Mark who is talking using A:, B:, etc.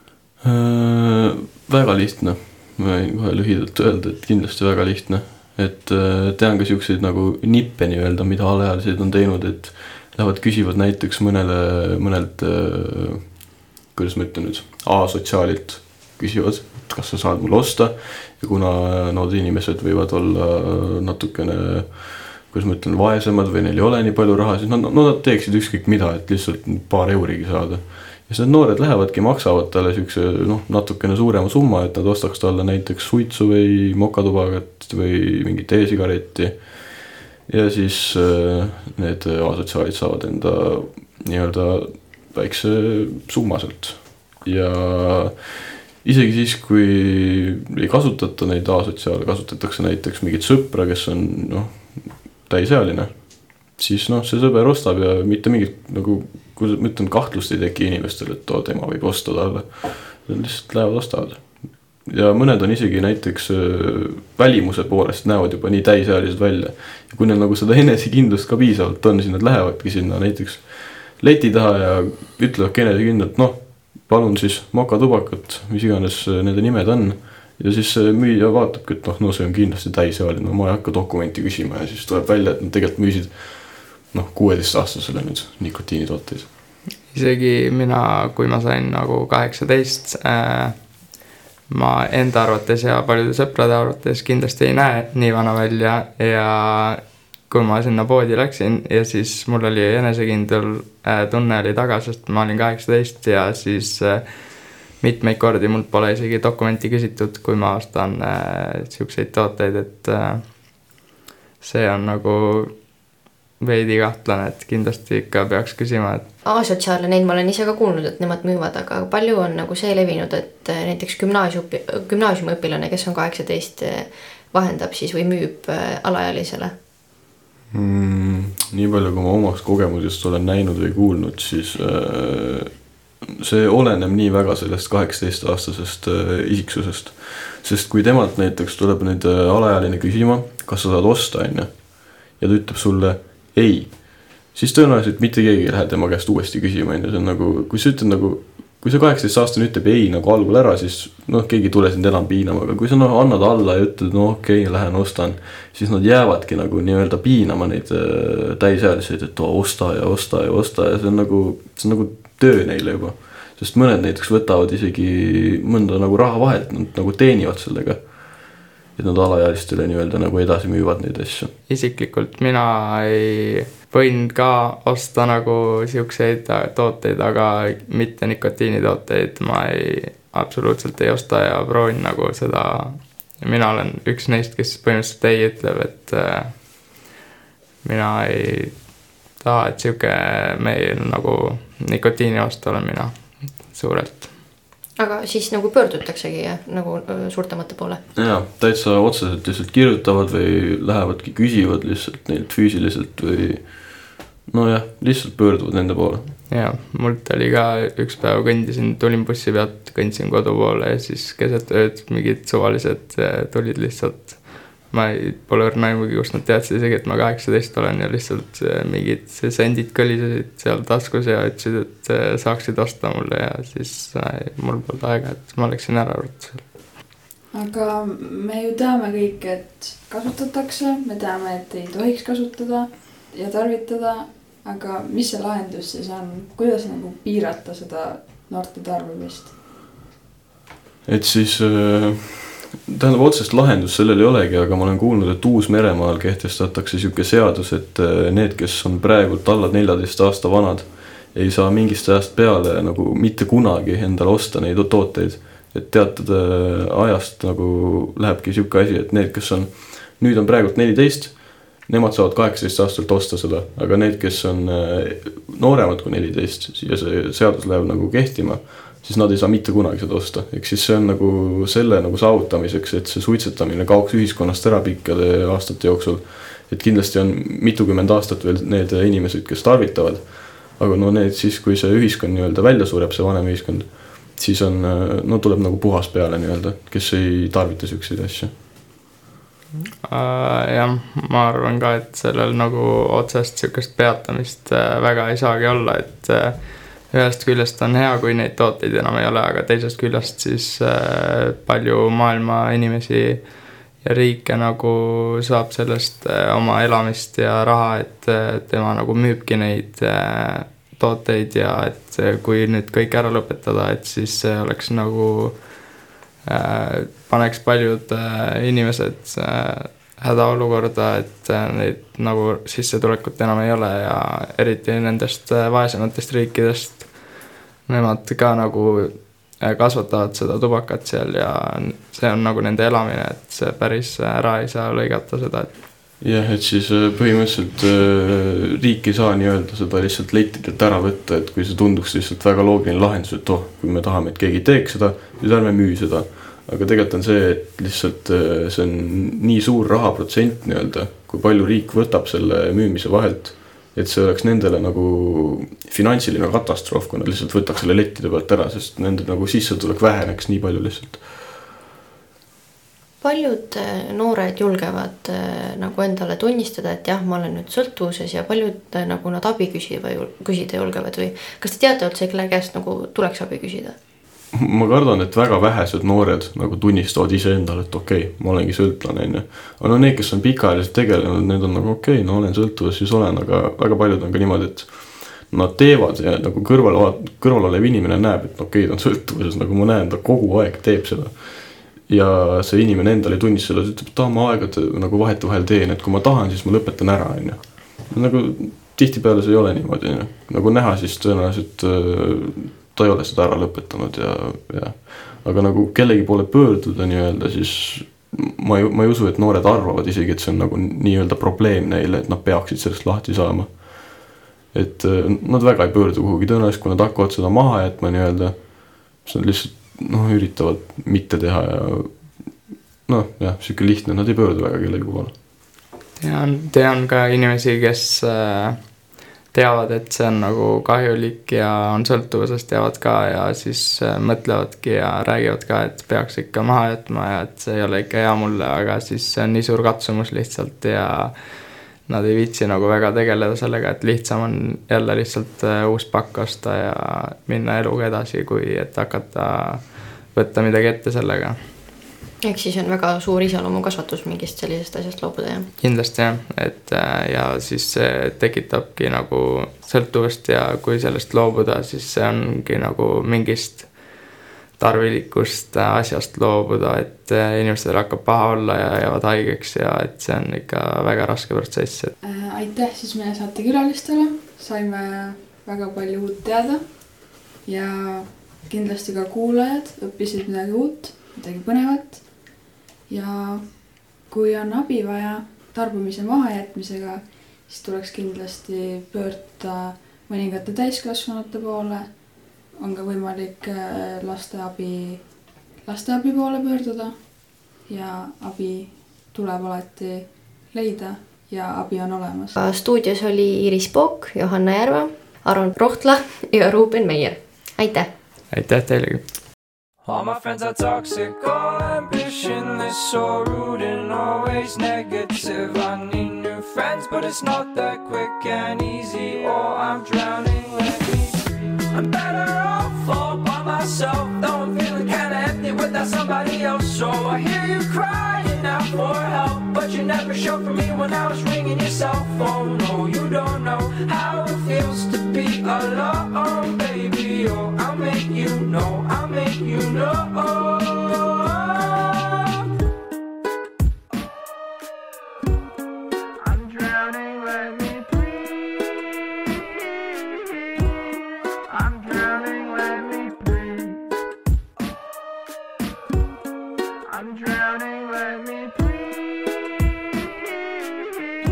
A: äh,? väga lihtne, ma võin kohe lühidalt öelda, et kindlasti väga lihtne, et äh, tean ka siukseid nagu nippe nii-öelda, mida alaealised on teinud, et lähevad küsivad näiteks mõnele, mõnelt äh, kuidas ma ütlen nüüd, A-sotsiaalilt küsivad, et kas sa saad mulle osta ja kuna nood inimesed võivad olla natukene kuidas ma ütlen, vaesemad või neil ei ole nii palju raha, siis nad, no nad teeksid ükskõik mida, et lihtsalt paar eurigi saada. ja siis need noored lähevadki, maksavad talle siukse noh, natukene suurema summa, et nad ostaks talle näiteks suitsu või mokatubakat või mingit e-sigaretti ja siis äh, need asotsiaalid saavad enda nii-öelda väikse summa sealt ja isegi siis, kui ei kasutata neid asotsiaale, kasutatakse näiteks mingit sõpra, kes on noh, täisealine, siis noh, see sõber ostab ja mitte mingit nagu, kuidas ma ütlen, kahtlust ei teki inimestel, et oo, tema võib osta talle. Nad lihtsalt lähevad, ostavad ja mõned on isegi näiteks äh, välimuse poolest näevad juba nii täisealised välja. ja kui neil nagu seda enesekindlust ka piisavalt on, siis nad lähevadki sinna näiteks leti taha ja ütlevadki enesekindlalt, noh, palun siis mokatubakat, mis iganes äh, nende nimed on. ja siis müüja vaatabki, et noh, no see on kindlasti täisealine, no ma ei hakka dokumenti küsima ja siis tuleb välja, et nad tegelikult müüsid noh, kuueteistaastasele nüüd nikotiinitooteid.
B: isegi mina, kui ma sain nagu kaheksateist äh ma enda arvates ja paljude sõprade arvates kindlasti ei näe nii vana välja ja kui ma sinna poodi läksin ja siis mul oli enesekindel äh, tunne oli taga, sest ma olin kaheksateist ja siis äh, mitmeid kordi mult pole isegi dokumenti küsitud, kui ma ostan äh, siukseid tooteid, et äh, see on nagu veidi kahtlane, et kindlasti ikka peaks küsima, et.
C: A-sotsiaale, neid ma olen ise ka kuulnud, et nemad müüvad, aga palju on nagu see levinud, et näiteks gümnaasium, gümnaasiumiõpilane, kes on kaheksateist, vahendab siis või müüb alaealisele
A: mm,? nii palju, kui ma omast kogemusest olen näinud või kuulnud, siis äh, see oleneb nii väga sellest kaheksateistaastasest äh, isiksusest. sest kui temalt näiteks tuleb nüüd äh, alaealine küsima, kas sa saad osta, on ju ja ta ütleb sulle ei, siis tõenäoliselt mitte keegi ei lähe tema käest uuesti küsima, on ju, see on nagu, kui sa ütled nagu kui see kaheksateistaastane ütleb ei nagu algul ära, siis noh, keegi ei tule sind enam piinama, aga kui sa noh, annad alla ja ütled, no okei okay,, lähen ostan. siis nad jäävadki nagu nii-öelda piinama neid äh, täisealiseid, et oo, osta ja osta ja osta ja see on nagu, see on nagu töö neile juba. sest mõned näiteks võtavad isegi mõnda nagu raha vahelt, nad nagu teenivad sellega. Et nad alaealistele nii-öelda nagu edasi müüvad neid asju.
B: isiklikult mina ei võin ka osta nagu siukseid tooteid, aga mitte nikotiinitooteid ma ei, absoluutselt ei osta ja proovin nagu seda. mina olen üks neist, kes põhimõtteliselt ei ütleb, et äh, mina ei taha, et sihuke meil nagu nikotiini vastu olen mina suurelt
C: aga siis nagu pöördutaksegi jah, nagu suurtemate poole?
A: jaa, täitsa otseselt lihtsalt kirjutavad või lähevadki küsivad lihtsalt neilt füüsiliselt või nojah, lihtsalt pöörduvad nende poole.
B: jaa, mult oli ka üks päev kõndisin, tulin bussi pealt, kõndsin kodu poole ja siis keset ööd mingid suvalised äh, tulid lihtsalt. Ma ei, pole õrna aimugi, kust nad teadsid isegi, et ma kaheksateist olen ja lihtsalt äh, mingid sendid kõlisesid seal taskus ja ütlesid, et äh, saaksid osta mulle ja siis mul polnud aega, et ma läksin ära ruttu
D: aga me ju teame kõik, et kasutatakse, me teame, et ei tohiks kasutada ja tarvitada aga mis see lahendus siis on, kuidas nagu piirata seda noorte tarbimist?
A: et siis äh, tähendab otsest lahendust sellel ei olegi, aga ma olen kuulnud, et Uus-Meremaal kehtestatakse sihuke seadus, et äh, need, kes on praegult alla neljateist aasta vanad, ei saa mingist ajast peale nagu mitte kunagi endale osta neid tooteid. et teatud äh, ajast nagu lähebki sihuke asi, et need, kes on, nüüd on praegult neliteist nemad saavad kaheksateist aastaselt osta seda, aga need, kes on äh, nooremad kui neliteist ja see seadus läheb nagu kehtima, siis nad ei saa mitte kunagi seda osta, ehk siis see on nagu selle nagu saavutamiseks, et see suitsetamine kaoks ühiskonnast ära pikkade aastate jooksul. et kindlasti on mitukümmend aastat veel need inimesed, kes tarvitavad. aga no need siis, kui see ühiskond nii-öelda välja sureb, see vanem ühiskond, siis on, äh, no tuleb nagu puhas peale nii-öelda, kes ei tarvita siukseid asju
B: Uh, jah, ma arvan ka, et sellel nagu otsest sihukest peatamist uh, väga ei saagi olla, et uh, ühest küljest on hea, kui neid tooteid enam ei ole, aga teisest küljest siis palju maailma inimesi ja riike nagu saab sellest oma elamist ja raha, et tema nagu müübki neid tooteid ja et kui nüüd kõik ära lõpetada, et siis see oleks nagu äh, paneks paljud äh, inimesed äh, hädaolukorda, et äh, neid nagu sissetulekut enam ei ole ja eriti nendest vaesematest riikidest. Nemad ka nagu kasvatavad seda tubakat seal ja see on nagu nende elamine, et see päris ära ei saa lõigata seda, et
A: jah, et siis põhimõtteliselt riik ei saa nii-öelda seda lihtsalt lettidelt ära võtta, et kui see tunduks lihtsalt väga loogiline lahendus, et oh, kui me tahame, et keegi teeks seda, siis ärme müü seda aga tegelikult on see, et lihtsalt äh, see on nii suur rahaprotsent nii-öelda, kui palju riik võtab selle müümise vahelt. Et see oleks nendele nagu finantsiline katastroof, kui nad lihtsalt võtaks selle lettide pealt ära, sest nende nagu sissetulek väheneks nii palju lihtsalt.
C: paljud äh, noored julgevad äh, nagu endale tunnistada, et jah, ma olen nüüd sõltuvuses ja paljud nagu nad abi küsiva, küsida julgevad või kas te teate üldse, kelle käest nagu tuleks abi küsida?
A: Ma kardan, et väga vähesed noored nagu tunnistavad iseendale, et okei okay,, ma olengi sõltlane, on ju. aga no need, kes on pikaajaliselt tegelenud, need on nagu okei okay,, no olen sõltuvuses, siis olen, aga väga paljud on ka niimoodi, et nad teevad ja nagu kõrval, kõrval olev inimene näeb, et okei okay,, ta on sõltuvuses, nagu ma näen, ta kogu aeg teeb seda. ja see inimene endale ei tunnista seda, ta ütleb, et aa, ma aeg-ajalt nagu vahetevahel teen, et kui ma tahan, siis ma lõpetan ära, on ju. nagu tihtipeale see ei ole niimoodi, on ju, nagu näha, siis tõenäoliselt ta ei ole seda ära lõpetanud ja, ja aga nagu kellegi poole pöörduda nii-öelda, siis ma ei, ma ei usu, et noored arvavad isegi, et see on nagu nii-öelda probleem neile, et nad peaksid sellest lahti saama. et äh, nad väga ei pöördu kuhugi, tõenäoliselt kui nad hakkavad seda maha jätma nii-öelda, siis nad lihtsalt noh, üritavad mitte teha ja noh, jah, sihuke lihtne, nad ei pöördu väga kellegi poole.
B: tean, tean ka inimesi, kes äh teavad, et see on nagu kahjulik ja on sõltuvuses, teavad ka ja siis äh, mõtlevadki ja räägivad ka, et peaks ikka maha jätma ja et see ei ole ikka hea mulle, aga siis see on nii suur katsumus lihtsalt ja nad ei viitsi nagu väga tegeleda sellega, et lihtsam on jälle lihtsalt äh, uus pakk osta ja minna eluga edasi, kui et hakata võtta midagi ette sellega.
C: Ehk siis on väga suur iseloomukasvatus mingist sellisest asjast loobuda, jah?
B: kindlasti jah, et äh, ja siis see tekitabki nagu sõltuvust ja kui sellest loobuda, siis see ongi nagu mingist tarvilikust asjast loobuda, et äh, inimestel hakkab paha olla ja jäävad haigeks ja et see on ikka väga raske protsess, et
D: Äh, aitäh siis meie saatekülalistele, saime väga palju uut teada ja kindlasti ka kuulajad õppisid midagi uut, midagi põnevat. Ja kui on abi vaja tarbimise mahajätmisega, siis tuleks kindlasti pöörduda mõningate täiskasvanute poole. on ka võimalik äh, lasteabi, lasteabi poole pöörduda ja abi tuleb alati leida ja abi on olemas.
C: stuudios oli Iris Pook, Johanna Järva, Aron Rohtla ja Ruuben Meier. aitäh!
B: aitäh teilegi!
E: All my friends are toxic, all ambitionless, so rude and always negative. I need new friends, but it's not that quick and easy. Oh, I'm drowning, let me. I'm better off all by myself, though I'm feeling kinda empty without somebody else. So I hear you crying out for help, but you never showed for me when I was ringing your cell phone. No, you don't know how it feels to be alone, baby. Oh, I'll make you know, I'll make you know. I'm drowning, let me breathe.